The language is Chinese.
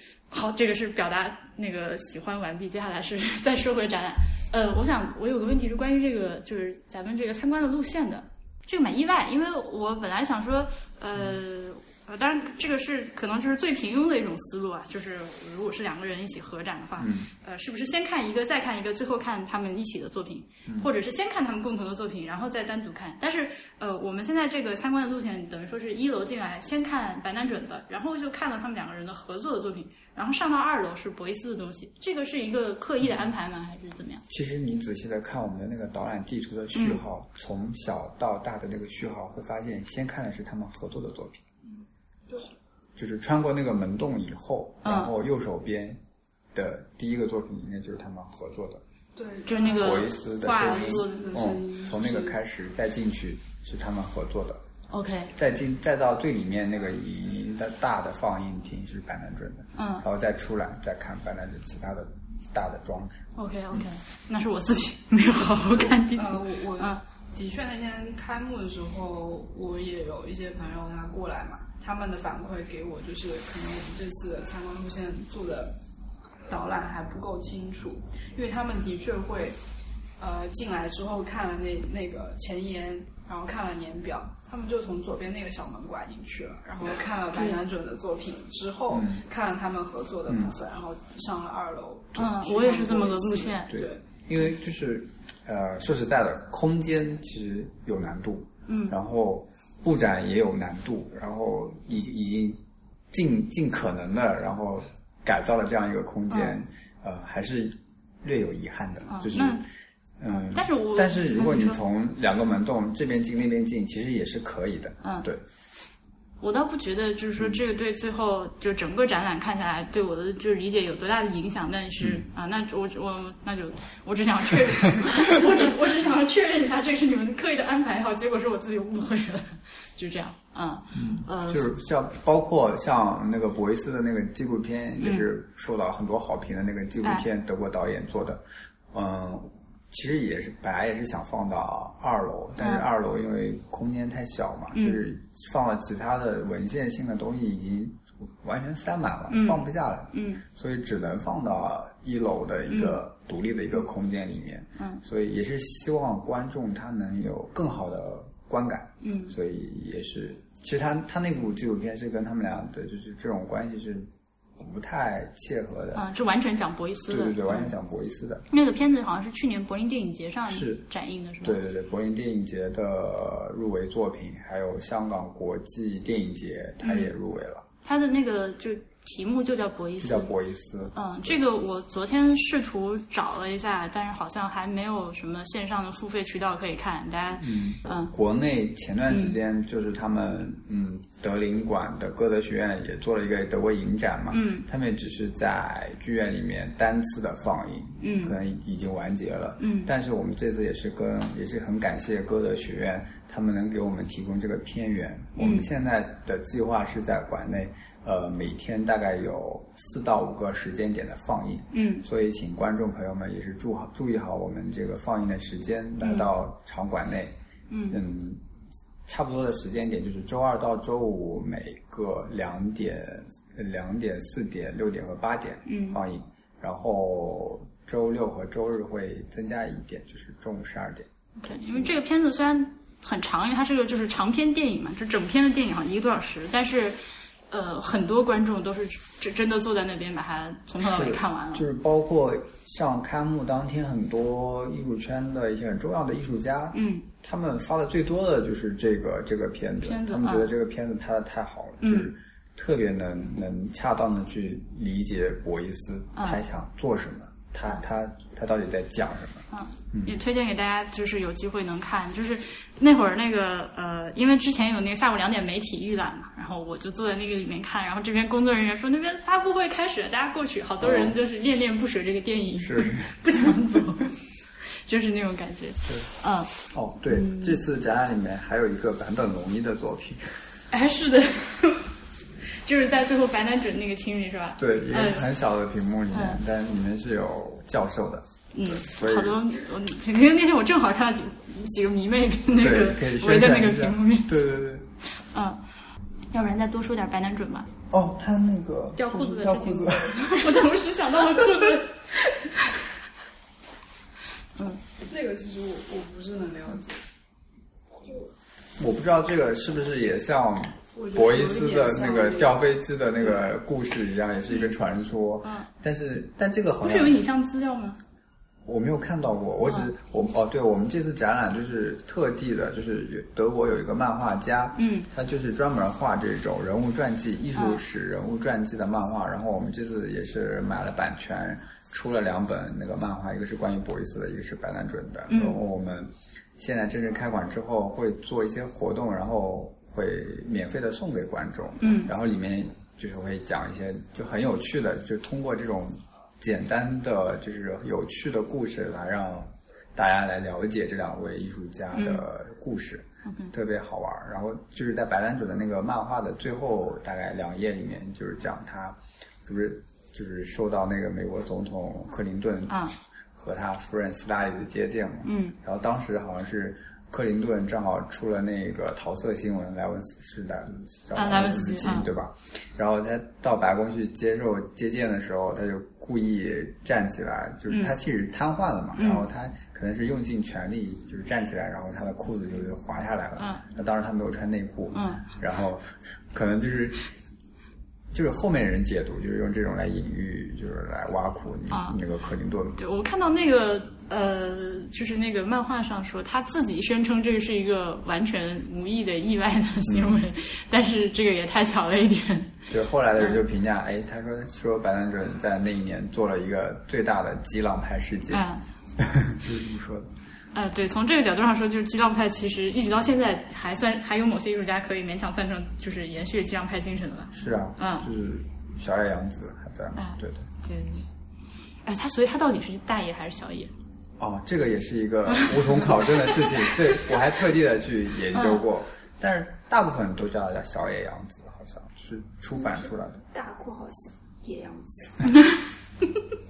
好，这个是表达那个喜欢完毕，接下来是再说回展览。呃，我想我有个问题是关于这个，就是咱们这个参观的路线的，这个蛮意外，因为我本来想说，呃，呃当然这个是可能就是最平庸的一种思路啊，就是如果是两个人一起合展的话，嗯呃，是不是先看一个，再看一个，最后看他们一起的作品，或者是先看他们共同的作品，然后再单独看？但是呃，我们现在这个参观的路线等于说是一楼进来，先看白南准的，然后就看了他们两个人的合作的作品，然后上到二楼是博伊斯的东西，这个是一个刻意的安排吗？还是怎么样？其实你仔细的看我们的那个导览地图的序号，嗯从小到大的那个序号，会发现先看的是他们合作的作品。对。就是穿过那个门洞以后，嗯然后右手边的第一个作品应该就是他们合作的。对，就是那个博伊斯的画声音作的嗯嗯，从那个开始再进去是他们合作的， ，OK，再进再到最里面那个一的大的放映厅是白南准的，嗯然后再出来再看白南准其他的大的装置。 ，OK OK，那是我自己 没有好好看地图。呃，我我嗯的确那天开幕的时候，我也有一些朋友他过来嘛，他们的反馈给我就是，可能我们这次参观路线做的导览还不够清楚，因为他们的确会，呃，进来之后看了那那个前言，然后看了年表，他们就从左边那个小门拐进去了，然后看了白南准的作品之后，嗯看了他们合作的部分，然后上了二楼。嗯去我也看是这么个过一路次线对。因为就是呃，说实在的，空间其实有难度，嗯然后布展也有难度，然后已已经尽尽可能的，然后改造了这样一个空间，呃，还是略有遗憾的，啊就是嗯那嗯，但是我但是如果你嗯你说从两个门洞这边进那边进，其实也是可以的，嗯对，我倒不觉得，就是说嗯这个对最后就整个展览看下来对我的就是理解有多大的影响，但是、嗯啊，那我我那就我只想确认，我只我只想要确认一下，这个是你们刻意的安排好，结果是我自己误会了，就这样，嗯呃，就是像包括像那个博伊斯的那个纪录片，也是嗯受到很多好评的那个纪录片，德国导演做的，嗯。其实也是本来也是想放到二楼，但是嗯二楼因为空间太小嘛，嗯就是放了其他的文献性的东西已经完全塞满了，嗯放不下来，嗯所以只能放到一楼的一个独立的一个空间里面。嗯，所以也是希望观众他能有更好的观感。嗯所以也是，其实他他那部纪录片是跟他们俩的就是这种关系是不太切合的。啊，这完全讲博伊斯对的，嗯对对，完全讲博伊斯的。那个片子好像是去年柏林电影节上是展映的，是吧？对对对，柏林电影节的入围作品，还有香港国际电影节，他也入围了，他的那个就题目就叫博伊就斯，叫博伊斯。嗯，这个我昨天试图找了一下，但是好像还没有什么线上的付费渠道可以看。大家，嗯国内前段时间就是他们嗯德林馆的歌德学院也做了一个德国影展嘛，嗯，他们也只是在剧院里面单次的放映，嗯可能已经完结了，嗯但是我们这次也是跟也是很感谢歌德学院，他们能给我们提供这个片源。嗯我们现在的计划是在馆内，呃，每天大概有四到五个时间点的放映，嗯所以请观众朋友们也是注好注意好我们这个放映的时间，来到场馆内。嗯嗯，差不多的时间点就是周二到周五每个两点、两点、四点、六点和八点嗯放映，然后周六和周日会增加一点，就是中午十二点。 ，OK，因为这个片子虽然很长，因为它是个就是长篇电影嘛，就整篇的电影好像一个多小时，但是呃，很多观众都是真真的坐在那边把它从头到尾哦看完了。就是包括像开幕当天，很多艺术圈的一些很重要的艺术家，嗯，他们发的最多的就是这个这个片子，片子他们觉啊得这个片子拍的太好了，嗯就是特别能能恰当的去理解博伊斯，啊他想做什么，他他他到底在讲什 么？嗯也推荐给大家，就是有机会能看。就是那会儿那个呃，因为之前有那个下午两点媒体预览嘛，然后我就坐在那个里面看，然后这边工作人员说那边发布会开始，大家过去，好多人就是恋恋不舍这个电影，哦是 不想走，就是那种感觉。嗯，哦，对，这次展览里面还有一个坂本龙一的作品， 哎，是的， 就是在最后白男准那个厅里是吧？对，一个嗯很小的屏幕里面，嗯但里面是有教 授的，嗯，所以好多我因为那天我正好看到几几个迷妹跟那个对，可以围宣在那传个一下屏幕面，。对对对。嗯，要不然再多说点白男准吧。哦，他那个掉裤子的掉事裤情子， 我同时想到了裤子。那个其实我我不是很了解，我不知道这个是不是也像我觉得博有伊一斯点的像那个掉飞机的那个故事一样，也是一个传说。嗯，但是但这个好不像是有影像资料吗？我没有看到过，我只嗯我哦，对我们这次展览就是特地的，就是有德国有一个漫画家，嗯，他就是专门画这种人物传记、艺术史人物传记的漫画。然后我们这次也是买了版权，出了两本那个漫画，一个是关于博伊斯的，一个是白南准的。嗯然后我们现在正式开馆之后会做一些活动，然后会免费的送给观众。嗯然后里面就是会讲一些就很有趣的，就通过这种简单的就是有趣的故事来让大家来了解这两位艺术家的故事。嗯 OK 特别好玩儿，然后就是在白兰准的那个漫画的最后大概两页里面，就是讲他不是就是受到那个美国总统克林顿啊，和他夫人斯大里的接见嘛，嗯然后当时好像是克林顿正好出了那个桃色新闻，莱文斯是莱叫啊莱莱文斯斯基基啊对吧？然后他到白宫去接受接见的时候，他就故意站起来，就是他其实瘫痪了嘛，嗯然后他可能是用尽全力就是站起来，然后他的裤子就滑下来了。嗯那当时他没有穿内裤，嗯然后可能就是。就是后面人解读，就是用这种来隐喻，就是来挖苦你、啊那个克林顿对我看到那个呃，就是那个漫画上说他自己声称这个是一个完全无意的意外的行为， 但是这个也太巧了一点。就是后来的人就评价，哎，他说说白兰准在那一年做了一个最大的激浪派事件，啊 就是这么说的。呃，对，从这个角度上说，就是激浪派其实一直到现在还算还有某些艺术家可以勉强算成就是延续激浪派精神的吧。是啊，嗯就是小野洋子还在嘛，嗯对对。对，哎，他所以他到底是大爷还是小爷？哦，这个也是一个无从考证的事 情，对我还特地的去研究过，嗯但是大部分都叫小野洋子，好像就是出版嗯出来的。大哭好像也样子。